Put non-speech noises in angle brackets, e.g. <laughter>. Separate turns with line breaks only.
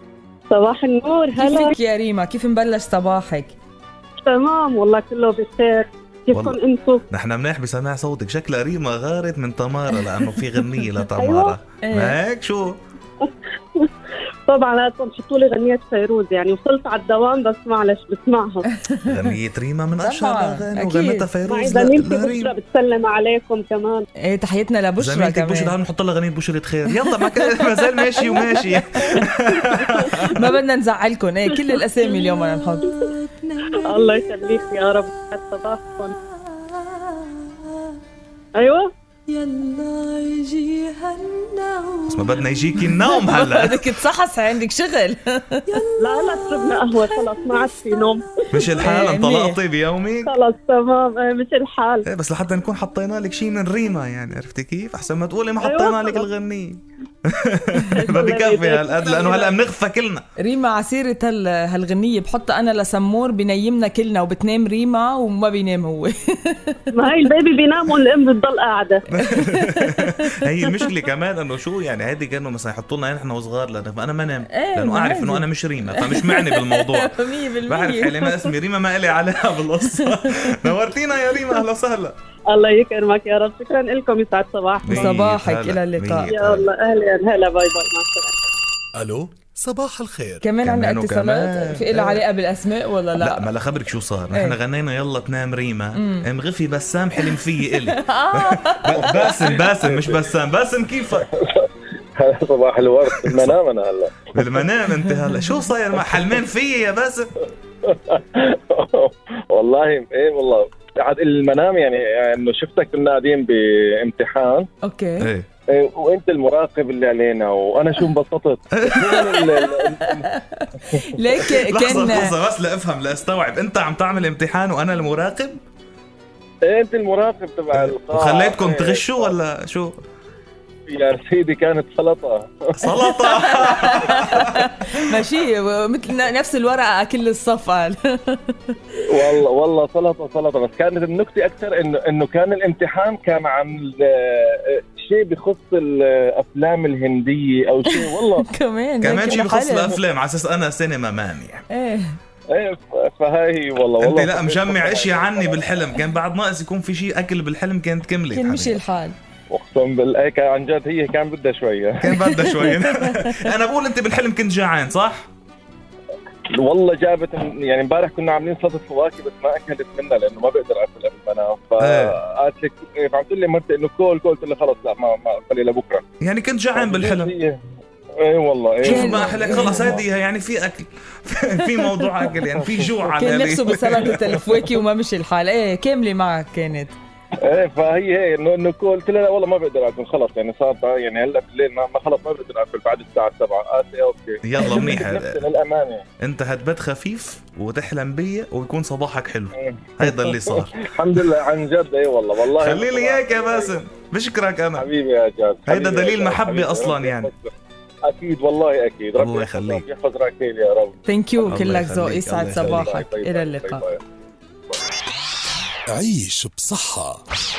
صباح النور هلا
كيفك يا ريما كيف مبلش صباحك
تمام والله كله بخير كيفكم
والله.
انتم
نحن منيح بسماع صوتك شكلها ريما غارت من تمارا لانه في غنيه
أيوة.
لتمارا
إيه،
ما هيك شو
طبعا هاد شفتوا لي غنية فيروز يعني وصلت على الدوام بس معلش بسمعها
غنيه ريما من اشهر
طبعاً،
الاغاني
أكيد.
وغنتها
معي
فيروز
زميلتي
ل- لريما.
بشرى بتسلم عليكم كمان
ايه تحيتنا لبشرى
زميلتك بشرى
كمان
نحط لها غنيه بشرى خير يلا ما كان- <laughs> ما زال ماشي وماشي
<laughs> ما بدنا نزعلكم ايه كل الاسامي اليوم بدنا نحط
الله يخليك يا رب يسعد صباحكم ايوه
يلا يجي هالنوم
بس ما بدنا يجيكي النوم هلا
<laughs> بدك تصحصح عندك شغل <laughs>
لا لا شربنا قهوة خلص ما عاد في نوم <laughs>
مش الحال
إيه،
انطلقتي بيومك
خلص تمام إيه، مش الحال
ايه بس لحتى نكون حطينا لك شيء من ريما يعني عرفتي كيف؟ احسن ما تقولي ما حطينا
أيوة
لك
<laughs>
خلص.
الغنية ما بكفي هالقد لانه هلا بنخفى كلنا
ريما عسيرة هال... هالغنية بحطها أنا لسمور بنيمنا كلنا وبتنام ريما وما بينام هو <laughs>
ما هي البيبي بينام والام بتضل قاعدة
هي المشكلة كمان انه شو يعني هيدي كانوا مثلا يحطوا لنا نحن وصغار لانه فانا ما نام
إيه،
لانه
ما
اعرف
هيدي.
انه انا مش ريما فمش معني
<laughs>
بالموضوع
100%
بعرف حالي ما اسمي ريما ما إلي علاقة
<laughs>
بالقصة نورتينا يا ريما اهلا وسهلا
الله يكرمك يا رب شكرا لكم يسعد صباحكم
صباحك،
مية
إلى
هلا،
اللقاء.
مية
يا
هلا.
الله اهلا هلا باي باي مع السلامة
ألو صباح الخير
كمان
كمان
عندنا
وكمان.
اتصالات في لها علاقة بالأسماء ولا
لا
<laughs> لا؟
ما لخبرك شو صار نحن
إيه.
غنينا يلا تنام ريما ام غفي بسام حلم فيي الي
آه.
باسم باسم مش بسام باسم كيفك
هلا <laughs> صباح
<laughs>
الورد المنام انا هلا <laughs>
بالمنام انت هلا شو صاير مع حلمان فيي يا باسم
والله ايه والله عاد المنام يعني انه شفتك كنا قاعدين بامتحان
<laughs>
أوكي
ايه
إيه، وانت المراقب اللي علينا وانا شو انبسطت
<laughs>
شلون ال- ال-
ليك
لحظة
كان
لحظة بس لافهم لاستوعب انت عم تعمل امتحان وانا المراقب
إيه، انت المراقب تبع القاعه
وخليتكم
إيه،
تغشوا ولا شو؟
<laughs> يا سيدي كانت سلطه
سلطة
<laughs> ماشي مثل نفس الورقة كل الصف قال
والله والله سلطه سلطه بس كانت النكته اكثر انه انه كان الامتحان كان عن ال- شيء بخص الافلام الهنديه او شيء والله
<laughs> كمان يعني
كمان
ليك
شيء بخص
لحالهم.
الافلام على اساس انا سينما مان يعني
ايه
ايه ف- فهاي والله يعني.
انت
والله
لا مجمع اشياء عني بالحلم كان بعد ناقص يكون في شيء اكل بالحلم كانت كملت
كان مشي
حبيبي.
الحال
اقسم بالله كان عن جد هي كان بدها شويه
كان بدها
<laughs>
شوي <laughs> انا بقول انت بالحلم كنت جعان صح؟
والله جابت يعني امبارح كنا عاملين سلطه فواكه بس ما اكلت منها لانه ما بقدر اكلها بالمنام
إيه.
فقالت لي فعم تقول لي مرتي انه كول كول قلت لها خلص لا ما ما خلي لبكره
يعني كنت جعان بالحلم
هي- ايه والله
شوف
ايه
كان-
ما احلك خلص هذه يعني في اكل <laughs> في موضوع اكل يعني في جوع على
كان
القليل.
نفسه
<laughs>
بسلطة الفواكه وما مشي الحال ايه كاملة معك كانت
ايه فهي هي انه انه كول قلت لها لا والله ما بقدر اكل خلص يعني صار بقى يعني هلا بالليل ما ما خلص ما بقدر اكل بعد الساعه 7 قالت لي اوكي
يلا منيح
نفسي للامانه
انت هتبات خفيف وتحلم بي ويكون صباحك حلو هيدا اللي
<laughs>
صار
الحمد لله عن جد ايه والله والله
خلي لي اياك يا باسم بشكرك انا
حبيبي يا جاد
هيدا
حبيبي يا
دليل
جاد.
محبة
حبيبي.
أصلاً
ربي
يعني.
يحفظك. اكيد والله اكيد
الله
يحفظك،
يخليك.
ربي يحفظ راكيل يا رب
ثانك يو
الله
كلك
يخليك،
ذوق يسعد
الله يخليك. طيب،
صباحك
باي باي
الى
باي
اللقاء
باي.
عيش بصحة